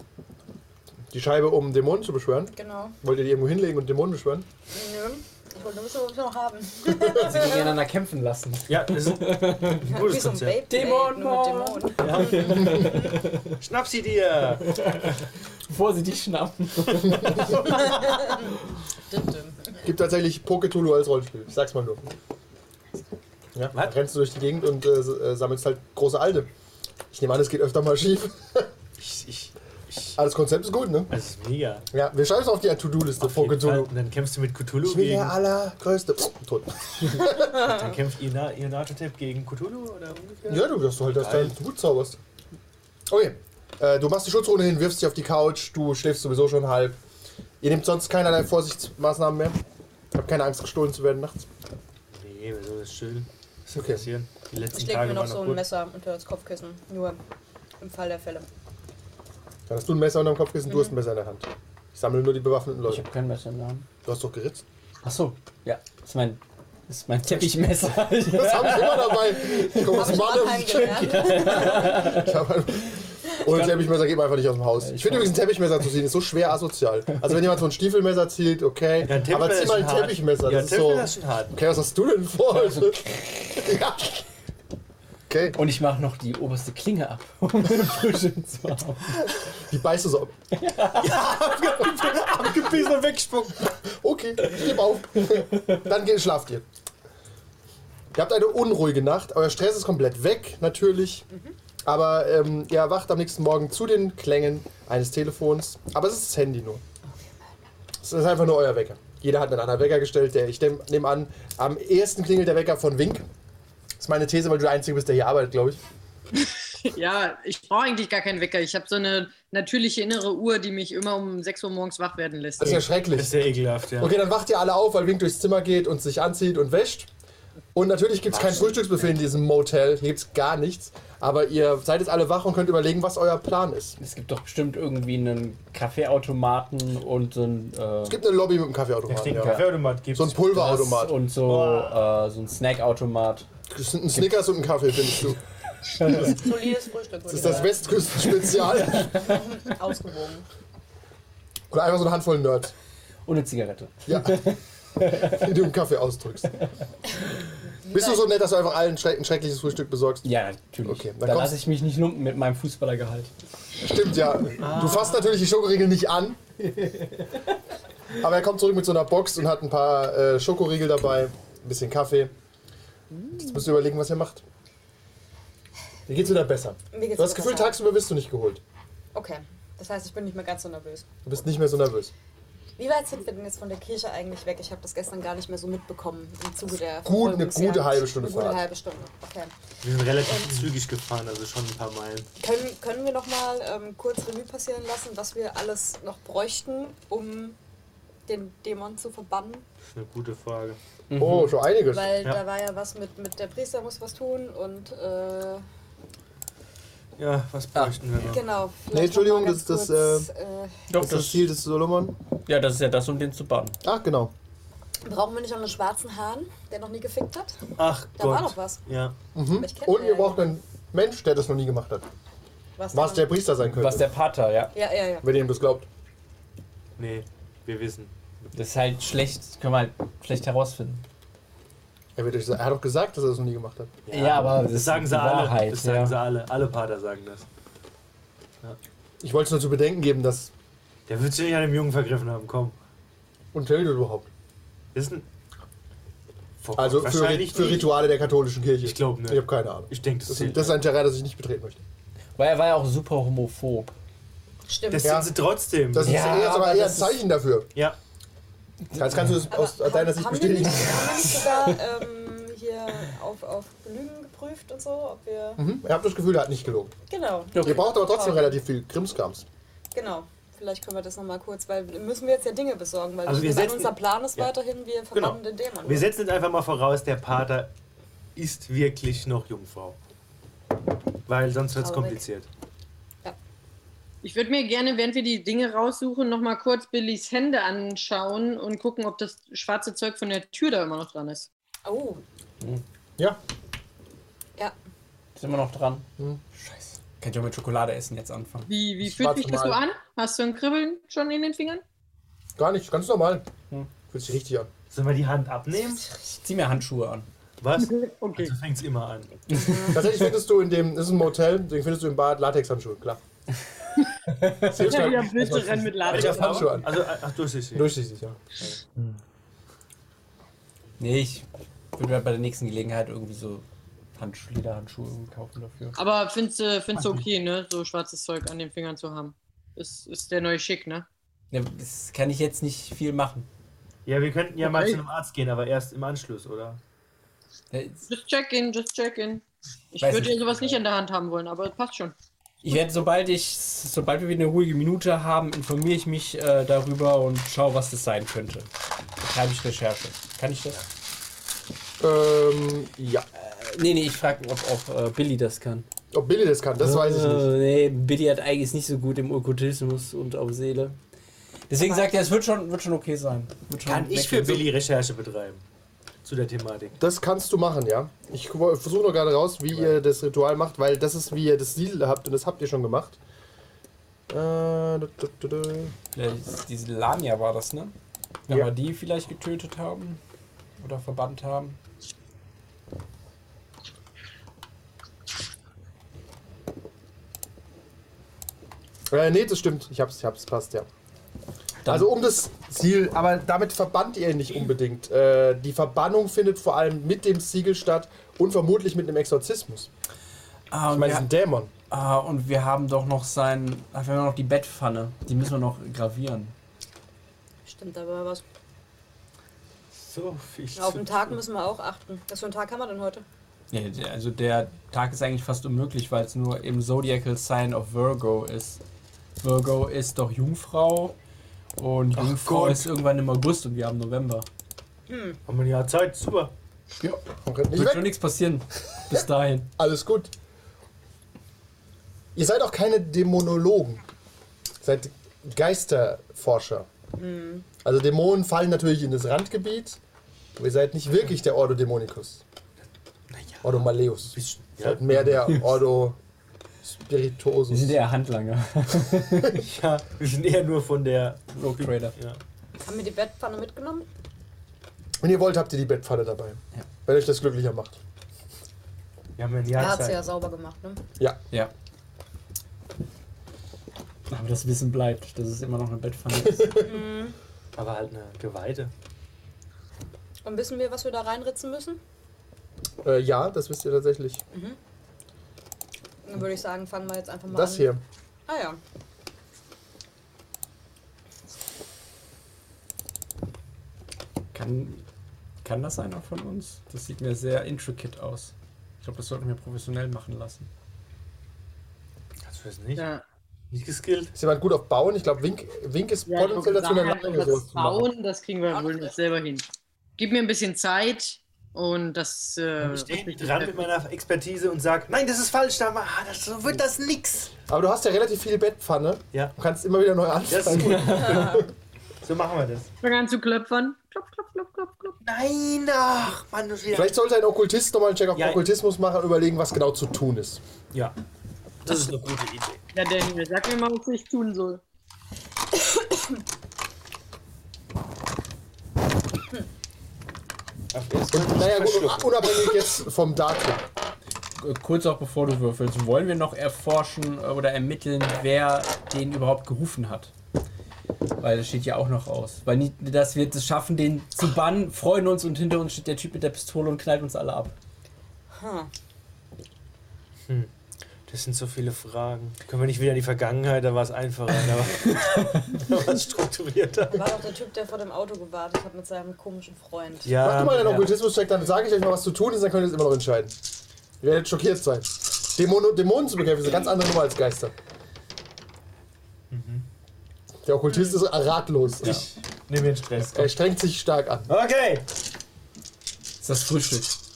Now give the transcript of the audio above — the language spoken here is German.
Die Scheibe, um Dämonen zu beschwören. Genau. Wollt ihr die irgendwo hinlegen und Dämonen beschwören? Nö. Ich wollte nur wissen, ob wir noch haben. Sie gegeneinander kämpfen lassen. Ja, das ist ein Wie gutes so ein Konzept. Babe. Dämon, Dämon. nur mit Dämon. Schnapp sie dir! Bevor sie dich schnappen. Dim, dim. Gibt tatsächlich Poketulu als Rollenspiel. Ich sag's mal nur. Ja, Was? rennst du durch die Gegend und äh, s- äh, sammelst halt große Alte. Ich nehme an, es geht öfter mal schief. Ich, ich, ich. Aber das Konzept ist gut, ne? Das ist mega. Ja, wir schreiben es auf die To-Do-Liste, Auf jeden Fall. ne? Poketulu. Und dann kämpfst du mit Cthulhu Ich bin gegen. der allergrößte. Oh, Tot. Dann kämpft Ina- Ionatotep gegen Cthulhu oder ungefähr? Ja, du, dass du halt das Geil. dann gut zauberst. Okay. Äh, du machst die Schutzrune hin, wirfst dich auf die Couch, du schläfst sowieso schon halb. Ihr nehmt sonst keinerlei Vorsichtsmaßnahmen mehr. Habt keine Angst, gestohlen zu werden nachts. Nee, so ist schön. Das ist Okay. passieren. Die letzten Ich leg Tage mir noch waren so noch ein gut. Messer unter das Kopfkissen. Nur im Fall der Fälle. Dann hast du ein Messer unter dem Kopfkissen, du hast ein Mhm. Messer in der Hand. Ich sammle nur die bewaffneten Ich Leute. habe keinen Messer im Namen. Du hast doch geritzt. Achso, ja. Das ist mein, das ist mein Teppichmesser. Das habe ich immer dabei. Ich komme aus Hab dem ich Bahnhof. Mannheim gelernt. Ich hab ein- Ohne Teppichmesser geht man einfach nicht aus dem Haus. Ich finde übrigens, ein Teppichmesser zu ziehen ist so schwer asozial. Also wenn jemand so ein Stiefelmesser zielt, okay. Ja, ein aber Teppichmesser zieh mal ist ein hart. Teppichmesser. Ja, Das ist Teppichmesser so... ist schon hart. Okay, was hast du denn vor heute? ja. Okay, Und ich mache noch die oberste Klinge ab, um eine Frische zu haben. die beißt du so ab. Abgebissen und wegspucken. Okay, gib auf. Dann geht, schlaft ihr. Ihr habt eine unruhige Nacht. Euer Stress ist komplett weg, natürlich. Aber ähm, ihr erwacht am nächsten Morgen zu den Klängen eines Telefons. Aber es ist das Handy nur. Es ist einfach nur euer Wecker. Jeder hat einen anderen Wecker gestellt. Der, ich nehm- nehme an, am ersten klingelt der Wecker von Wink. Das ist meine These, weil du der Einzige bist, der hier arbeitet, glaube ich. Ja, ich brauche eigentlich gar keinen Wecker. Ich habe so eine natürliche innere Uhr, die mich immer um 6 Uhr morgens wach werden lässt. Das ist ja Das schrecklich. ist ja ekelhaft, ja. Okay, dann wacht ihr alle auf, weil Wink durchs Zimmer geht und sich anzieht und wäscht. Und natürlich gibt es keinen Frühstücksbefehl in diesem Motel. Hier gibt es gar nichts. Aber ihr seid jetzt alle wach und könnt überlegen, was euer Plan ist. Es gibt doch bestimmt irgendwie einen Kaffeeautomaten und so ein, Es äh, gibt eine Lobby mit einem Da Kaffeeautomaten. steht ein Ja. Kaffeeautomat. Gibt's. So ein Pulverautomat. und so, Ah. äh, so ein Snackautomat. Das sind ein Snickers und ein Kaffee, findest du. Solides Frühstück. Das ist das Westküsten-Spezial. Ausgewogen. Oder einfach so eine Handvoll Nerds, Und eine Zigarette. ja. die du im Kaffee ausdrückst. Bist du so nett, dass du einfach allen schre ein schreckliches Frühstück besorgst? Ja, natürlich. Okay, dann dann kommst- lasse ich mich nicht lumpen mit meinem Fußballergehalt. Stimmt, ja. Du fasst natürlich die Schokoriegel nicht an. Aber er kommt zurück mit so einer Box und hat ein paar äh, Schokoriegel dabei, ein bisschen Kaffee. Jetzt müsst ihr überlegen, was ihr macht. Dir geht's wieder besser. Mir geht's du hast das wieder Gefühl, besser. tagsüber bist du nicht geholt. Okay. Das heißt, ich bin nicht mehr ganz so nervös. Du bist nicht mehr so nervös. Wie weit sind wir denn jetzt von der Kirche eigentlich weg? Ich habe das gestern gar nicht mehr so mitbekommen im Zuge der Gut, eine Verfolgungsjagd. gute halbe Stunde Eine gute Fahrt. halbe Stunde, okay. Wir sind Ähm. relativ zügig gefahren, also schon ein paar Meilen. Können, können wir nochmal ähm, kurz Revue passieren lassen, was wir alles noch bräuchten, um den Dämon zu verbannen? Das ist eine gute Frage. Oh, schon einiges. Weil Ja. da war ja was mit, mit der Priester muss was tun und äh, Ja, was bräuchten wir noch? genau. Nee, Entschuldigung, noch mal ganz das- das, kurz, äh, Doch, Das ist das Ziel des Solomon. ja, das ist ja das, um den zu bannen. Ach, genau. brauchen wir nicht noch einen schwarzen Hahn, der noch nie gefickt hat? Ach Da Gott. war doch was. Ja. Aber ich kenn Hm? Und den ihr ja braucht einen Mensch, der das noch nie gemacht hat. nicht. was, Was der denn? Priester sein könnte. Was der Pater, ja. Ja, ja, ja. wenn ihr ihm das glaubt. Nee, wir wissen. Das ist halt schlecht, können wir halt schlecht herausfinden. Er, wird euch sagen, er hat doch gesagt, dass er das noch nie gemacht hat. Ja, aber Das das ist sagen die sie alle. Wahrheit, das sagen ja. sie alle. Alle Pater sagen das. Ich wollte es nur zu bedenken geben, dass. Der wird sich nicht an dem Jungen vergriffen haben, komm. Und Hilde überhaupt. Das ist ein. Boah, Also für, wahrscheinlich für nicht. Rituale der katholischen Kirche. Ich glaub nicht. Ich habe keine Ahnung. Ich denke, das, Das, zählt. ist- das ist ein Terrain, das ich nicht betreten möchte. Weil er war ja auch super homophob. Stimmt. das Ja. sind sie trotzdem. Das Ja, ist eher, aber aber eher ein das ist- Zeichen dafür. ja, Jetzt kannst du das Aber aus deiner haben- Sicht haben wir bestätigen. Nicht, haben wir nicht sogar ähm, hier auf, auf Lügen geprüft und so, ob wir. Mhm. Ihr habt das Gefühl, er hat nicht gelogen. Genau. Ihr braucht aber trotzdem Okay. relativ viel Krimskrams. Genau. Vielleicht können wir das nochmal kurz, weil müssen wir jetzt ja Dinge besorgen, weil Also wir wir sagen, setzen- unser Plan ist Ja. weiterhin, wir Genau. verbannen den Dämon. wir setzen jetzt einfach mal voraus, der Pater ist wirklich noch Jungfrau. Weil sonst wird es Traurig. kompliziert. Ich würde mir gerne, während wir die Dinge raussuchen, nochmal kurz Billys Hände anschauen und gucken, ob das schwarze Zeug von der Tür da immer noch dran ist. oh, Ja, ja. Sind wir noch dran? Scheiße. Kann ich auch mit Schokolade essen jetzt anfangen. Wie, wie Ich fühlt warte sich das so mal. an? Hast du ein Kribbeln schon in den Fingern? gar nicht. Ganz normal. Hm. Fühlt sich richtig an. Sollen wir die Hand abnehmen? Ich zieh mir Handschuhe an. Was? Okay. Also fängt es immer an. Tatsächlich findest du in dem, das ist ein Motel, deswegen findest du im Bad Latexhandschuhe, klar. Das hilft Ja, halt. ja, bitte renn mit Ich hab Latexhandschuhen. Handschuhe an. Also, ach, durchsichtig. Durchsichtig, ja. Nee, ich würde mir bei der nächsten Gelegenheit irgendwie so Handschuhe, Lederhandschuhe irgendwie kaufen dafür. Aber findest du findest du okay, ne? So schwarzes Zeug an den Fingern zu haben. Ist, ist der neue Schick, ne? Ja, das kann ich jetzt nicht viel machen. Ja, wir könnten ja mal Okay. zu einem Arzt gehen, aber erst im Anschluss, oder? Ja, jetzt- Just check in, just check in. Ich Weiß würde nicht. ja sowas nicht in der Hand haben wollen, aber passt schon. Ich werde, sobald ich, sobald wir wieder eine ruhige Minute haben, informiere ich mich äh, darüber und schaue, was das sein könnte. Betreibe ich Recherche. Kann ich das? Ähm, ja. Äh, nee, nee, ich frage, ob, ob äh, Billy das kann. Ob Billy das kann, das weiß ich nicht. Äh, Nee, Billy hat eigentlich ist nicht so gut im Okkultismus und auf Seele. Deswegen sagt er, es wird schon, wird schon okay sein. Wird schon Kann ich für weggehen. Billy Recherche betreiben? Zu der Thematik. Das kannst du machen, ja. Ich versuche nur gerade raus, wie ihr das Ritual macht, weil das ist, wie ihr das Siegel habt und das habt ihr schon gemacht. Äh, du, du, du, du. Vielleicht ist Diese Lamia war das, ne? Wenn Ja. wir die vielleicht getötet haben oder verbannt haben. Äh, nee, das stimmt. Ich hab's, ich hab's, passt, ja. Dann- Also um das Ziel, aber damit verbannt ihr ihn nicht unbedingt. Äh, die Verbannung findet vor allem mit dem Siegel statt und vermutlich mit einem Exorzismus. Ah, Ich und, meine, es wir, ist ein Dämon. ah, und wir haben doch noch sein. Ach, wir haben noch die Bettpfanne. Die müssen wir noch gravieren. Stimmt, aber was. So viel. Auf zu- den Tag müssen wir auch achten. Was für einen Tag haben wir denn heute? Nee, der- also der Tag ist eigentlich fast unmöglich, weil es nur im Zodiacal Sign of Virgo ist. Virgo ist doch Jungfrau und Jungfrau Gott. ist irgendwann im August und wir haben November. Haben wir ein Jahr Zeit, super. Ja, Man rennt nicht wird schon weg. nichts passieren. Bis dahin. Alles gut. Ihr seid auch keine Dämonologen. Ihr seid Geisterforscher. Mhm. Also Dämonen fallen natürlich in das Randgebiet, aber ihr seid nicht wirklich der Ordo Dämonicus. Naja. Ordo Maleus. Ihr Bisschen, ja. seid mehr der Ordo Wir sind Spirituosus. eher Handlanger. ja, wir sind eher nur von der. Rogue Trader. Ja. Haben wir die Bettpfanne mitgenommen? Wenn ihr wollt, habt ihr die Bettpfanne dabei. Ja. Wenn euch das glücklicher macht. Wir haben ein Er Jahr hat sie ja Zeit. sauber gemacht, ne? Ja. Ja. Aber das Wissen bleibt, dass es immer noch eine Bettpfanne ist. Aber halt eine Geweihte. Und wissen wir, was wir da reinritzen müssen? Äh, ja, das wisst ihr tatsächlich. Dann würde ich sagen, fangen wir jetzt einfach mal Das an. hier. Ah ja. Kann, kann das einer von uns? Das sieht mir sehr intricate aus. Ich glaube, das sollten wir professionell machen lassen. Kannst du das nicht? Ja. Nicht geskillt? Ist jemand gut auf Bauen? Ich glaube, Wink, Wink ist Ja, potenziell ich dazu in der sag halt, Lage, das sowas zu machen. Bauen, das kriegen wir wohl noch selber hin. Gib mir ein bisschen Zeit und das. Äh, Ich stehe wird mich dran mit meiner Expertise und sage, nein, das ist falsch, da ah, das, so wird das nix. Aber du hast ja relativ viel Bettpfanne. Ja, Du kannst immer wieder neu das ist anfangen. gut. so machen wir das. Fang an zu klöpfern. Klopf, klopf, klopf, klopf, klopf. Nein, ach, Mann, das ist wieder. Vielleicht sollte ein Okkultist nochmal einen Check auf Ja. Okkultismus machen und überlegen, was genau zu tun ist. Ja, das ist eine gute Idee. Ja, Daniel, sag mir mal, was ich tun soll. Auf erst Und, naja, gut, unabhängig jetzt vom Darkler. Ähm, Äh, Kurz auch bevor du würfelst, wollen wir noch erforschen äh, oder ermitteln, wer den überhaupt gerufen hat? Weil das steht ja auch noch aus. Weil nie, dass wir es schaffen, den zu bannen, freuen uns und hinter uns steht der Typ mit der Pistole und knallt uns alle ab. Das sind so viele Fragen. Können wir nicht wieder in die Vergangenheit, da war es einfacher, da war, da war es strukturierter. War doch der Typ, der vor dem Auto gewartet hat mit seinem komischen Freund. Ja, Mach du mal einen ja. Okkultismus-Check, dann sage ich euch mal, was zu tun ist, dann könnt ihr es immer noch entscheiden. Ihr werdet schockiert sein. Dämonen, Dämonen zu bekämpfen ist eine ganz andere Nummer als Geister. Mhm. Der Okkultist ist ratlos. Ich nehme den Stress. Er strengt sich stark an. Okay. Ist das Frühstück?